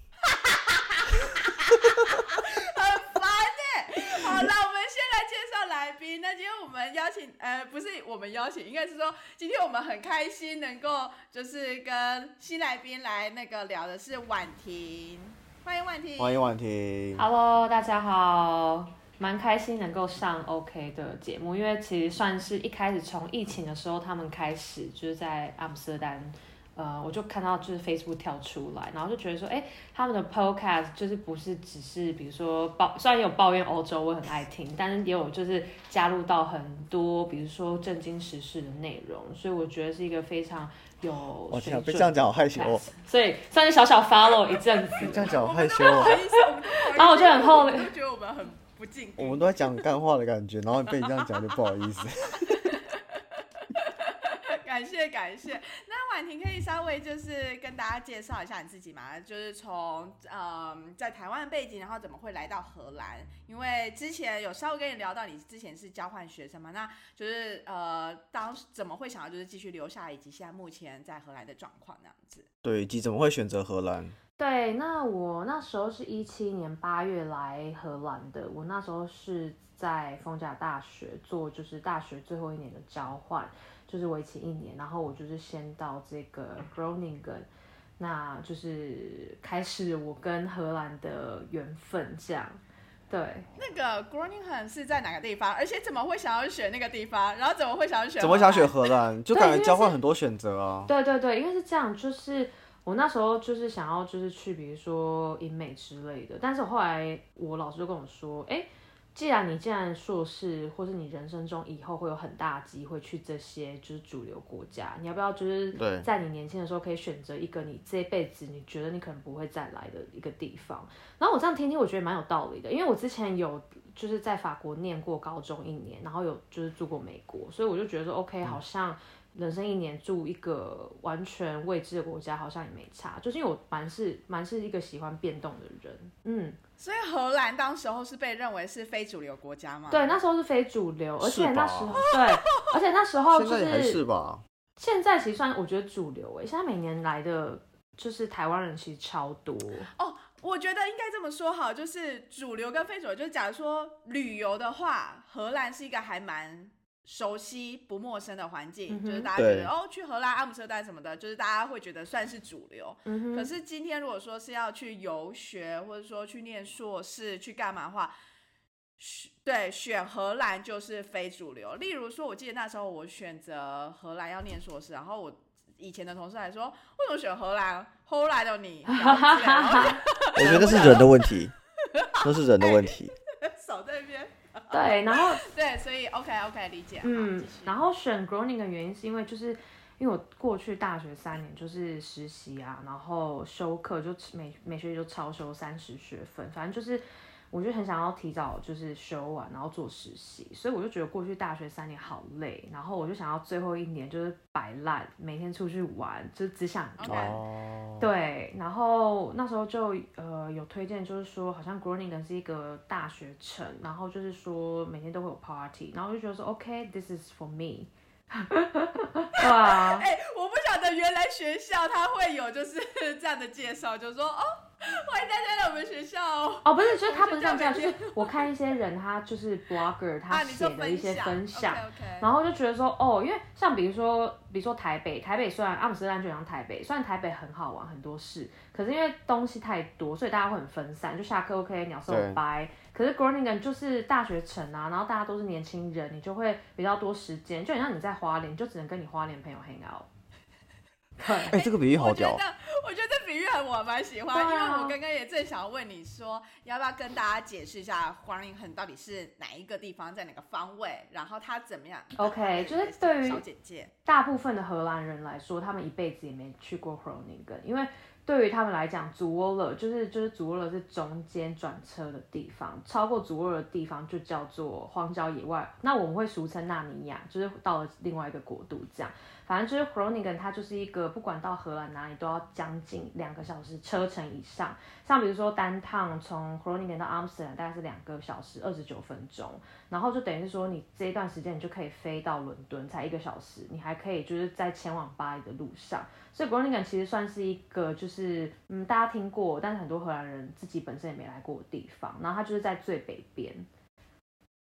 很烦哎、好了，我们先来介绍来宾。那今天我们邀请，呃，不是我们邀请，应该是说今天我们很开心能够就是跟新来宾来那个聊的是婉婷，欢迎婉婷。欢迎婉婷。 Hello，大家好，蛮开心能够上 OK 的节目，因为其实算是一开始从疫情的时候，他们开始就是在阿姆斯特丹，呃，我就看到就是 Facebook 跳出来，然后就觉得说，哎、他们的 Podcast 就是不是只是比如说抱，虽然有抱怨欧洲，我很爱听，但是也有就是加入到很多比如说震惊时事的内容，所以我觉得是一个非常有我水天啊，被准这样讲好害羞 哦， podcast 所以算是小小 follow 一阵子。这样讲好我害们羞都不 哦好。意思，我们都不好意思，然后我就很后我悔们都觉得我们很不敬我业。们都在讲干话的感觉，然后被你这样讲就不好意思。 感谢感谢。那婉婷可以稍微就是跟大家介绍一下你自己嘛，就是从嗯在台湾的背景，然后怎么会来到荷兰？因为之前有稍微跟你聊到你之前是交换学生嘛，那就是呃当时怎么会想要就是继续留下来，以及现在目前在荷兰的状况那样子。对，以及怎么会选择荷兰？对，那我那时候是一七年八月来荷兰的，我那时候是在丰甲大学做就是大学最后一年的交换，就是为期一年，然后我就是先到这个 Groningen，那就是开始我跟荷兰的缘分这样，对。那个 Groningen 是在哪个地方？而且怎么会想要选那个地方？然后怎么会想要选？怎么想选？荷兰？就感啊因觉为交是换很多选择啊。对对对，因为是这样，就是我那时候就是想要就是去比如说英美之类的，但是我后来我老师就跟我说，哎，既然你既然硕士，或是你人生中以后会有很大的机会去这些就是主流国家，你要不要就是对在你年轻的时候可以选择一个你这辈子你觉得你可能不会再来的一个地方？然后我这样听听，我觉得蛮有道理的，因为我之前有就是在法国念过高中一年，然后有就是住过美国，所以我就觉得说，OK，好像人生一年住一个完全未知的国家，好像也没差，就是因为我蛮是蛮是一个喜欢变动的人，嗯，所以荷兰当时候是被认为是非主流国家吗？对，那时候是非主流，而是吧且那时候对，而且那时候现就在也还是是吧？现在其实算我觉得主流欸诶、现在每年来的就是台湾人其实超多，哦，我觉得应该这么说好，就是主流跟非主流，就是假如说旅游的话，荷兰是一个还蛮熟悉、不陌生的环境，嗯哼就是大家觉对得哦，去荷兰、阿姆斯特丹什么的，就是大家会觉得算是主流。嗯哼，可是今天如果说是要去游学，或者说去念硕士、去干嘛的话，选对选荷兰就是非主流。例如说，我记得那时候我选择荷兰要念硕士，然后我以前的同事还说，为什么选荷兰？后来的你，然后之类的然后我觉得是人的问题，那是人的问 题。就手这边。对，然后对，所以 OK OK 理解。嗯好继续，然后选 Groningen 的原因是因为就是因为我过去大学三年就是实习啊，然后修课就每每学期就超修三十学分，反正就是我就很想要提早就是休完，然后做实习，所以我就觉得过去大学三年好累，然后我就想要最后一年就是摆烂，每天出去玩，就只想玩。 OK 哦，对，然后那时候就呃有推荐，就是说好像 Groningen 是一个大学城，然后就是说每天都会有 party，然后我就觉得说 OK，this、is for me。对啊，哎、我不晓得原来学校它会有就是 这样的介绍，就说哦，欢迎大家来我们学校哦。哦不是，就是他我不们是这样学校讲，就每是我看一些人他就是 blogger 啊，他你写说的一些享，分享， o k 然后就觉得说，哦，因为像比如说，比如说台北，台北虽然阿姆斯特丹就像台北，虽然台北很好玩很多事，可是因为东西太多，所以大家会很分散，就下课 OK，鸟兽对掰。可是 Groningen 就是大学城啊，然后大家都是年轻人，你就会比较多时间，就很像你在花莲，你就只能跟你花莲朋友 hang out。对，哎、这个比喻好我觉屌得，我觉得这比喻很我蛮喜欢，对啊因为我刚刚也正想问你说，要不要跟大家解释一下黄陵恒到底是哪一个地方，在哪个方位，然后它怎么样 OK，就是哦对于小简介，大部分的荷兰人来说，他们一辈子也没去过 Groningen，因为对于他们来讲，祖沃勒就是就是祖沃勒是中间转车的地方，超过祖沃勒的地方就叫做荒郊野外。那我们会俗称纳米亚，就是到了另外一个国度这样。反正就是 Groningen，它就是一个不管到荷兰哪里都要将近两个小时车程以上。像比如说单趟从 Groningen 到 Amsterdam 大概是两个小时二十九分钟，然后就等于是说，你这一段时间你就可以飞到伦敦，才一个小时，你还可以就是在前往巴黎的路上。所以 Groningen 其实算是一个就是嗯大家听过，但是很多荷兰人自己本身也没来过的地方。然后它就是在最北边，